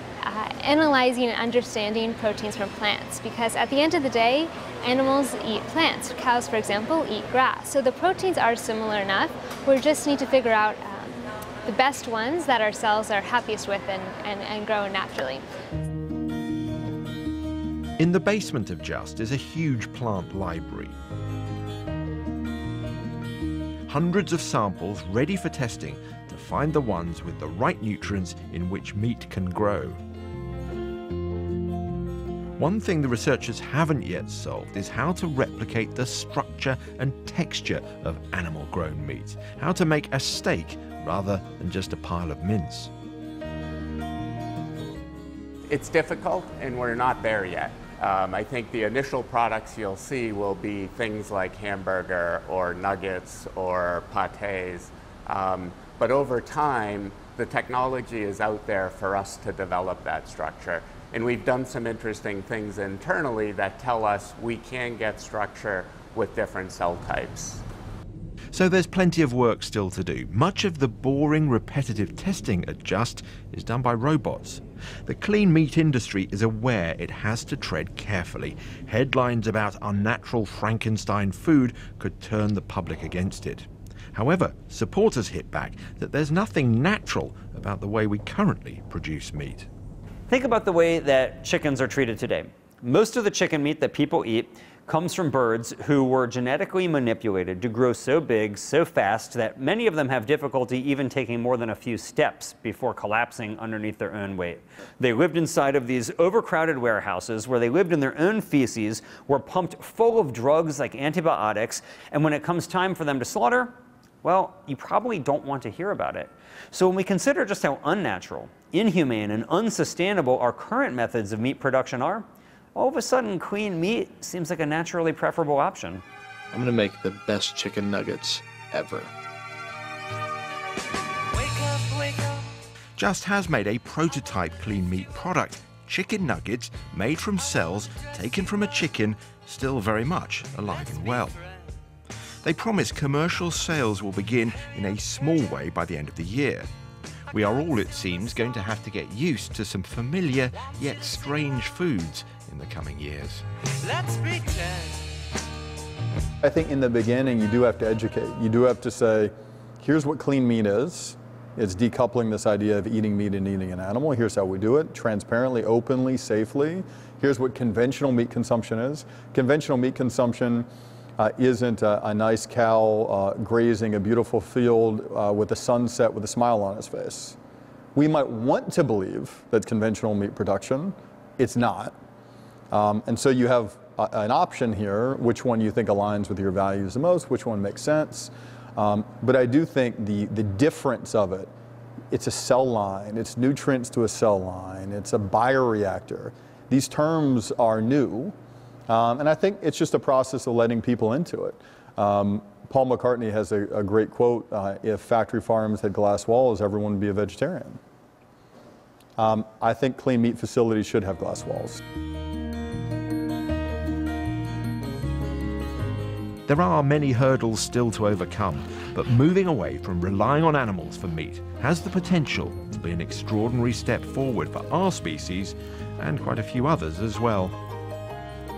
uh, analyzing and understanding proteins from plants because at the end of the day, animals eat plants. Cows, for example, eat grass. So the proteins are similar enough. We just need to figure out um, the best ones that our cells are happiest with and, and, and grow naturally. In the basement of Just is a huge plant library. Hundreds of samples ready for testing to find the ones with the right nutrients in which meat can grow. One thing the researchers haven't yet solved is how to replicate the structure and texture of animal grown meat, how to make a steak rather than just a pile of mince. It's difficult and we're not there yet. Um, I think the initial products you'll see will be things like hamburger or nuggets or pates. Um, but over time, the technology is out there for us to develop that structure. And we've done some interesting things internally that tell us we can get structure with different cell types. So there's plenty of work still to do. Much of the boring, repetitive testing at Just is done by robots. The clean meat industry is aware it has to tread carefully. Headlines about unnatural Frankenstein food could turn the public against it. However, supporters hit back that there's nothing natural about the way we currently produce meat. Think about the way that chickens are treated today. Most of the chicken meat that people eat comes from birds who were genetically manipulated to grow so big, so fast, that many of them have difficulty even taking more than a few steps before collapsing underneath their own weight. They lived inside of these overcrowded warehouses where they lived in their own feces, were pumped full of drugs like antibiotics, and when it comes time for them to slaughter, well, you probably don't want to hear about it. So when we consider just how unnatural, inhumane, and unsustainable our current methods of meat production are, all of a sudden clean meat seems like a naturally preferable option. I'm gonna make the best chicken nuggets ever. Just has made a prototype clean meat product, chicken nuggets made from cells taken from a chicken still very much alive and well. They promise commercial sales will begin in a small way by the end of the year. We are all, it seems, going to have to get used to some familiar yet strange foods in the coming years. Let's begin. I think in the beginning you do have to educate. You do have to say, here's what clean meat is. It's decoupling this idea of eating meat and eating an animal. Here's how we do it, transparently, openly, safely. Here's what conventional meat consumption is. Conventional meat consumption uh, isn't a, a, nice cow uh, grazing a beautiful field uh, with a sunset with a smile on his face. We might want to believe that's conventional meat production. It's not. Um, and so you have a, an option here, which one you think aligns with your values the most, which one makes sense. Um, but I do think the, the difference of it, it's a cell line, it's nutrients to a cell line, it's a bioreactor. These terms are new. Um, and I think it's just a process of letting people into it. Um, Paul McCartney has a, a great quote uh, if factory farms had glass walls, everyone would be a vegetarian. Um, I think clean meat facilities should have glass walls. There are many hurdles still to overcome, but moving away from relying on animals for meat has the potential to be an extraordinary step forward for our species and quite a few others as well.